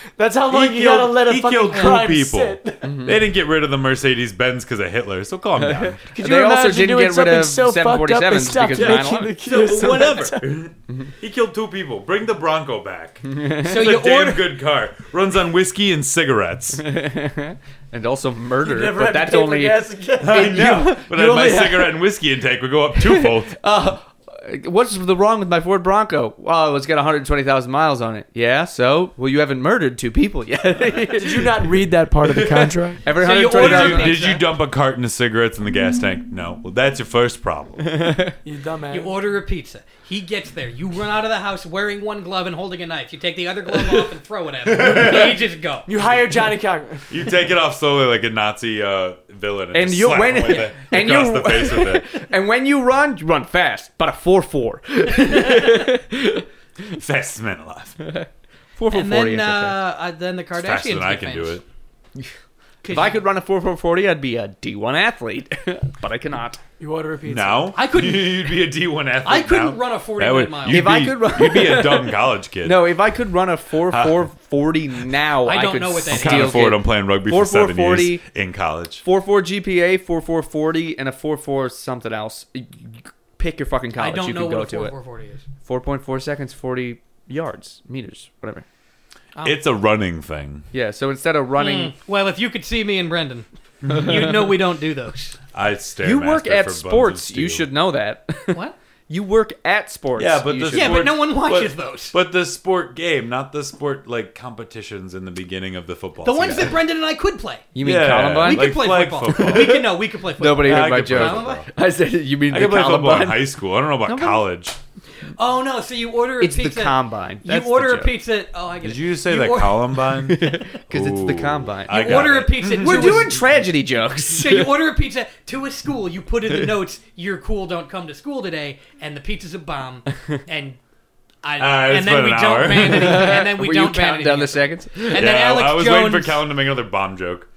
That's how long He you killed- gotta let a he fucking killed two crime people. sit. They didn't get rid of the Mercedes Benz because of Hitler, so calm down. Could They you also imagine didn't doing get rid something of so fucked up and 747s stopped because of making 9/11. the So, kids so bad? whatever. Mm-hmm. he killed two people. Bring the Bronco back. So It's you a damn order. good car. Runs on whiskey and cigarettes. and also murder. Never But that's have to pay for only gas again. I know, but you then my only have- cigarette and whiskey intake would go up twofold. Uh, what's the wrong with my Ford Bronco? Well, it's got 120,000 miles on it. Yeah, so well, you haven't murdered two people yet. Did Did you not read that part of the contract? Every So you did, 120,000 you, ordered- did you dump a carton of cigarettes in the gas tank? Mm-hmm. No. Well, that's your first problem. you dumbass. You order a pizza. He gets there. You run out of the house wearing one glove and holding a knife. You take the other glove off and throw it at him. He just go. You hire Johnny Cochran. You take it off slowly like a Nazi uh, villain, and, And just you- slap when- him with it and across you- the face with it. And when you run, you run fast, but a 4 4. 4 Fastest man alive. 4 And then, uh, uh, then the Kardashians. Faster than I get can famous. do it. If I could run a 4 4 40, I'd be a D1 athlete, but I cannot. You order a pizza. Now I couldn't- You'd be a D one athlete. I couldn't now. run a That 40 would- mile. you'd If I be- could run- you'd be a dumb college kid. No, if I could run a 4 4 40 now, I I, don't could know what that is. I can't still afford. get I'm playing rugby Four, for four, seven 40. years in college. 4 4 GPA, 4 4 40, and a 4 4 something else. Pick your fucking I college. don't you know can go what a to it. 4440 is. 4.4 seconds, 40 yards, meters, whatever. Oh. It's a running thing. Yeah, so instead of running. Well, if you could see me and Brendan, you'd know we don't do those. I stare. You work at sports, you should know that. What? you work at sports. Yeah, but you the should- Yeah, sports, but no one watches those. But the sport game, not the sport like competitions in the beginning of the football. The ones season. that Brendan and I could play. you mean Yeah, Columbine? We Like could play flag football. football. We could no, we could play football. Nobody Yeah, I heard my could play joke. football. I said you mean I the can play football in Columbine? high school. I don't know about college. Oh no! So you order a It's the pizza. combine. That's you order the a pizza. Oh, I get Did it. you just say that or- Columbine? because it's the Ooh, combine. I You got order a it. pizza. We're to doing A, tragedy jokes. so you order a pizza to a school. You put in the notes, "You're cool. Don't come to school today." And the pizza's a bomb. And I. Uh, it's and then been we an don't hour. ban it. And then we Were you don't ban counting it. down the again. seconds? And yeah, then Alex I was Jones. waiting for Calvin to make another bomb joke.